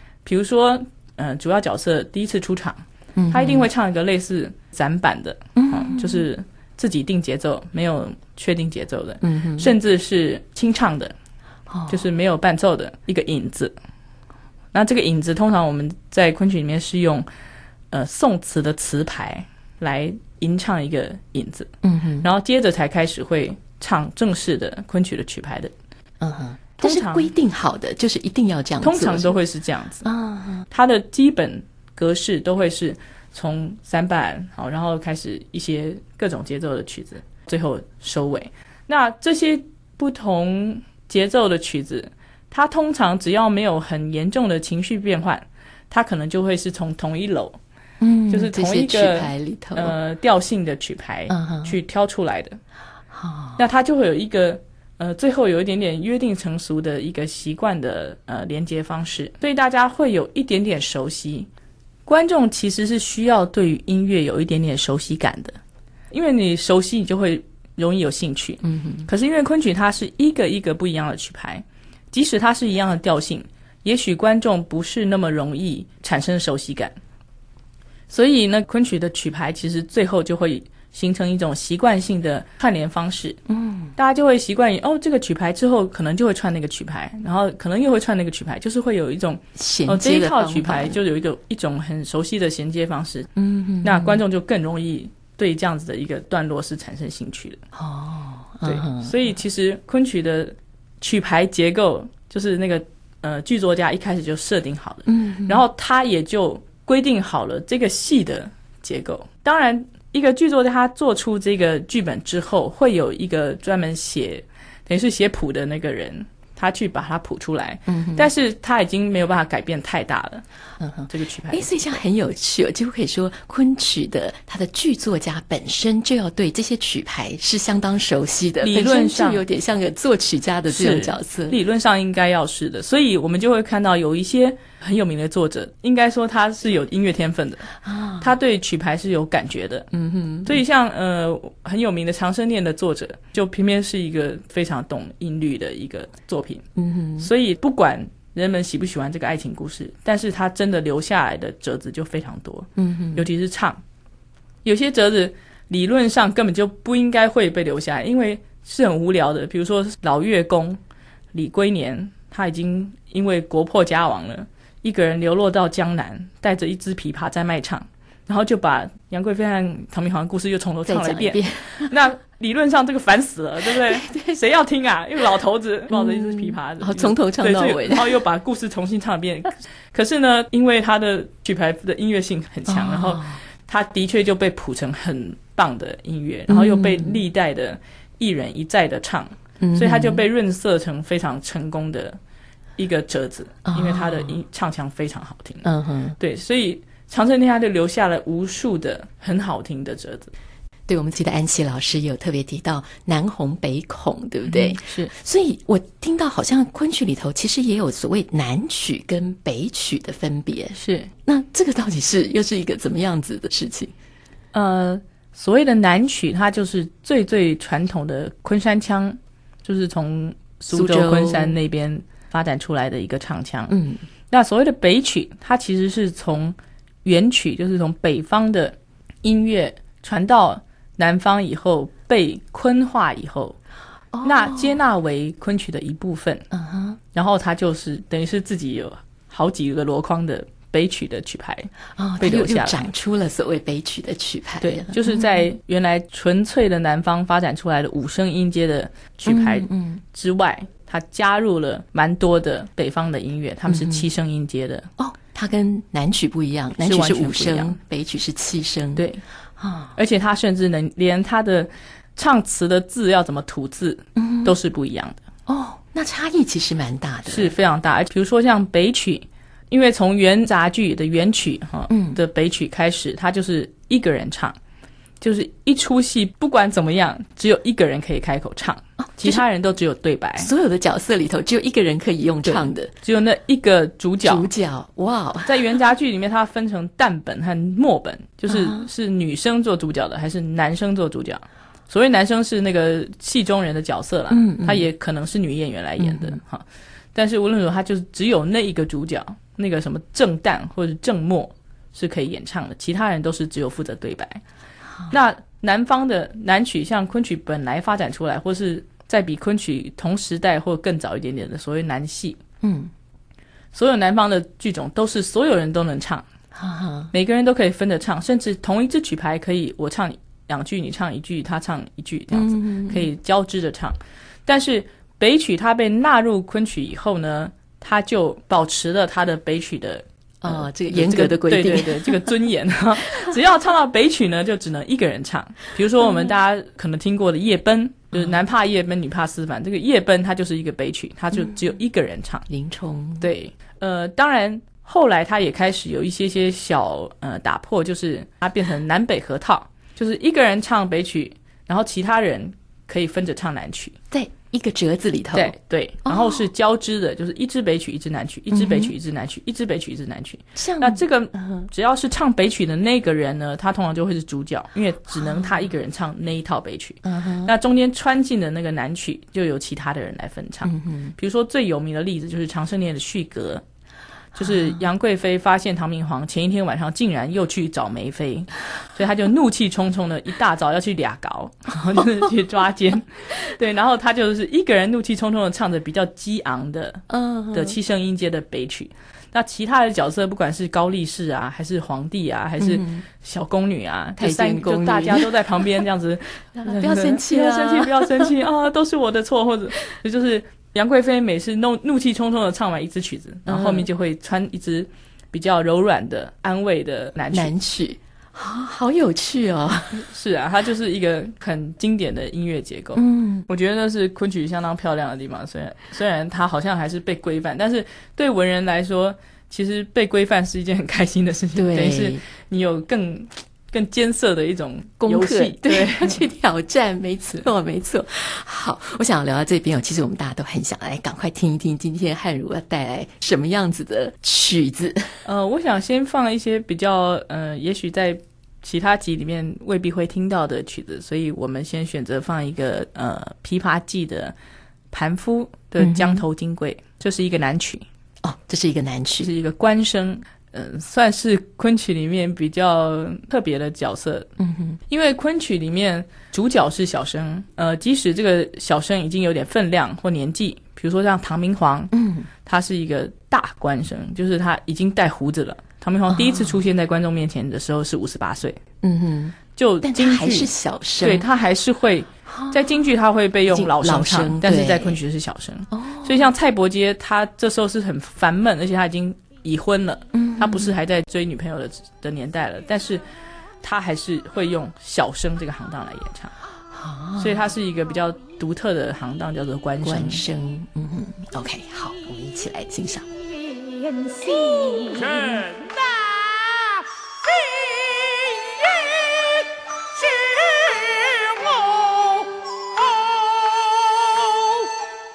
比如说，呃，主要角色第一次出场，嗯他一定会唱一个类似散板的，嗯，就是自己定节奏，没有确定节奏的，嗯哼，甚至是清唱的，哦就是没有伴奏的一个引子。那这个引子通常我们在昆曲里面是用呃宋词的词牌来吟唱一个引子，嗯哼，然后接着才开始会唱正式的昆曲的曲牌的，嗯哼，它通是常规定好的，就是一定要这样做，通常都会是这样子。啊，它的基本格式都会是从三板好，然后开始一些各种节奏的曲子，最后收尾。那这些不同节奏的曲子，它通常只要没有很严重的情绪变换，它可能就会是从同一楼嗯，就是这同些一曲个牌里头，呃调性的曲牌嗯哼去挑出来的。好，那它就会有一个呃，最后有一点点约定成俗的一个习惯的呃连接方式，所以大家会有一点点熟悉。观众其实是需要对于音乐有一点点熟悉感的，因为你熟悉，你就会容易有兴趣。嗯哼，可是因为昆曲它是一个一个不一样的曲牌，即使它是一样的调性，也许观众不是那么容易产生熟悉感。所以呢，昆曲的曲牌其实最后就会形成一种习惯性的串联方式。嗯，大家就会习惯于哦，这个曲牌之后可能就会串那个曲牌，然后可能又会串那个曲牌，就是会有一种衔哦这接一的套方曲法牌，就有一个一种很熟悉的衔接方式。嗯哼，那观众就更容易对这样子的一个段落是产生兴趣的。对，嗯哼，所以其实昆曲的曲牌结构就是那个呃剧作家一开始就设定好的，嗯，然后他也就规定好了这个戏的结构。当然，一个剧作家他做出这个剧本之后，会有一个专门写等于是写谱的那个人。他去把它谱出来，嗯、但是他已经没有办法改变太大了。嗯哼。这个曲牌哎，所以这样很有趣哦，几乎可以说昆曲的它的剧作家本身就要对这些曲牌是相当熟悉的，理本身论就上有点像个作曲家的这种是角色。理论上应该要是的，所以我们就会看到有一些很有名的作者，应该说他是有音乐天分的啊，他对曲牌是有感觉的。嗯哼，所以像呃很有名的《长生殿》的作者，就偏偏是一个非常懂音律的一个作品。嗯哼，所以不管人们喜不喜欢这个爱情故事，但是他真的留下来的折子就非常多，嗯哼，尤其是唱，有些折子理论上根本就不应该会被留下来，因为是很无聊的。比如说老乐工李龟年，他已经因为国破家亡了，一个人流落到江南，带着一支琵琶在卖唱。然后就把杨贵妃和唐明皇的故事又从头再唱了一讲一遍，遍，那理论上这个烦死了，对不对？谁要听啊？因为老头子抱着一只琵琶，然后嗯哦从头唱对到所以 尾。然后又把故事重新唱一遍。 可是呢，因为他的曲牌的音乐性很强，哦然后他的确就被谱成很棒的音乐，然后又被历代的艺人一再的唱，嗯所以他就被润色成非常成功的一个折子，哦因为他的音唱腔非常好听。嗯哼，对，所以长城天下就留下了无数的很好听的折子，对我们记得安琪老师有特别提到南红北孔，对不对？是所以我听到好像昆曲里头其实也有所谓南曲跟北曲的分别，是。那这个到底是又是一个怎么样子的事情？呃，所谓的南曲，它就是最最传统的昆山腔，就是从苏苏州州昆山那边发展出来的一个唱腔。嗯，那所谓的北曲，它其实是从原曲，就是从北方的音乐传到南方以后，被昆化以后，哦那接纳为昆曲的一部分。嗯哼，然后它就是等于是自己有好几个箩筐的北曲的曲牌。哦，它被又留又下来长出了所谓北曲的曲牌对了，就是在嗯原来纯粹的南方发展出来的五声音阶的曲牌嗯嗯，之外，它加入了蛮多的北方的音乐，他们是嗯七声音阶的。哦，它跟南曲不一样，南曲完是全五不一样声，北曲是七声，对，啊，而且它甚至能连它的唱词的字要怎么吐字，嗯都是不一样的，哦，那差异其实蛮大的，是非常大。哎比如说像北曲，因为从元杂剧的元曲哈、嗯的北曲开始，它就是一个人唱。就是一出戏，不管怎么样，只有一个人可以开口唱，哦，其其实他人都只有对白。所有的角色里头只有一个人可以用唱的只有那一个主角。主角，哇哦， 在元杂剧里面，它分成旦本和末本，就是啊是女生做主角的，还是男生做主角？所谓男生是那个戏中人的角色啦，嗯嗯嗯他也可能是女演员来演的哈、但是无论如何，他就是只有那一个主角，那个什么正旦或者正末是可以演唱的，其他人都是只有负责对白。那南方的南曲，像昆曲本来发展出来，或是在比昆曲同时代或更早一点点的所谓南戏，嗯，所有南方的剧种都是所有人都能唱，哈哈，每个人都可以分着唱，甚至同一支曲牌可以我唱两句，你唱一句，他唱一句，这样嗯子、可以交织着唱。但是北曲它被纳入昆曲以后呢，它就保持了它的北曲的哦，这个有严格的规定呃对，对对，这个尊严。 只要唱到北曲呢，就只能一个人唱。比如说我们大家可能听过的《夜奔》，就是男怕夜奔，女怕思凡。这个《夜奔》它就是一个北曲，它就嗯只有一个人唱。林冲，对，呃，当然后来他也开始有一些些小呃打破，就是它变成南北合套，就是一个人唱北曲，然后其他人可以分着唱南曲。在一个折子里头，对对，然后是交织的，就是一支北曲，一支南曲，一支北曲，一支南曲，一支北曲，一支南曲。像那这个哦嗯只要是唱北曲的那个人呢，他通常就会是主角，因为只能他一个人唱那一套北曲。嗯哼那中间穿进的那个南曲，就由其他的人来分唱。嗯哼比如说最有名的例子就是常胜烈的《续格》，就是杨贵妃发现唐明皇前一天晚上竟然又去找梅妃，所以他就怒气冲冲的一大早要去俩搞，然后就是去 抓奸。对，然后他就是一个人怒气冲冲的唱着比较激昂的嗯哼的七声音阶的北曲。那其他的角色，不管是高力士啊，还是皇帝啊，还是小宫女啊，嗯太这三监个宫就女大家都在旁边这样子，不要生气 不要啊，生气，不要生气啊，都是我的错，或者也就是杨贵妃每次怒怒气冲冲的唱完一支曲子，然后后面就会穿一支比较柔软的安慰的男曲。南曲啊，好有趣哦，是啊，它就是一个很经典的音乐结构。嗯，我觉得那是昆曲相当漂亮的地方，虽然虽然它好像还是被规范，但是对文人来说，其实被规范是一件很开心的事 情，等于是对，你有更更艰涩的一种功游课戏，对对，要 去挑战，没错，没错。好，我想聊到这边哦，其实我们大家都很想来赶快听一听今天汉儒要带来什么样子的曲子，呃，我想先放一些比较，呃，也许在其他集里面未必会听到的曲子，所以我们先选择放一个呃《琵琶记》的盘夫的嗯哼《江头金龟》这是一个南曲，哦，这是一个南就曲，是一个官声，嗯、算是昆曲里面比较特别的角色，嗯哼，因为昆曲里面主角是小生，呃，即使这个小生已经有点分量或年纪，比如说像唐明皇，嗯，他是一个大官生，就是他已经带胡子了。哦唐明皇第一次出现在观众面前的时候是五十八岁，嗯哼，就但京它剧还是小声，对他还是会啊在京剧他会被已用经老老生生唱，但是对在昆曲是小生。哦，所以像蔡伯喈，他这时候是很烦闷，而且他已经已婚了，嗯他不是还在追女朋友的的年代了，但是他还是会用小生这个行当来演唱，啊，所以他是一个比较独特的行当，叫做官声。官声，嗯哼，OK，好，我们一起来欣赏。天心那非人是我身退。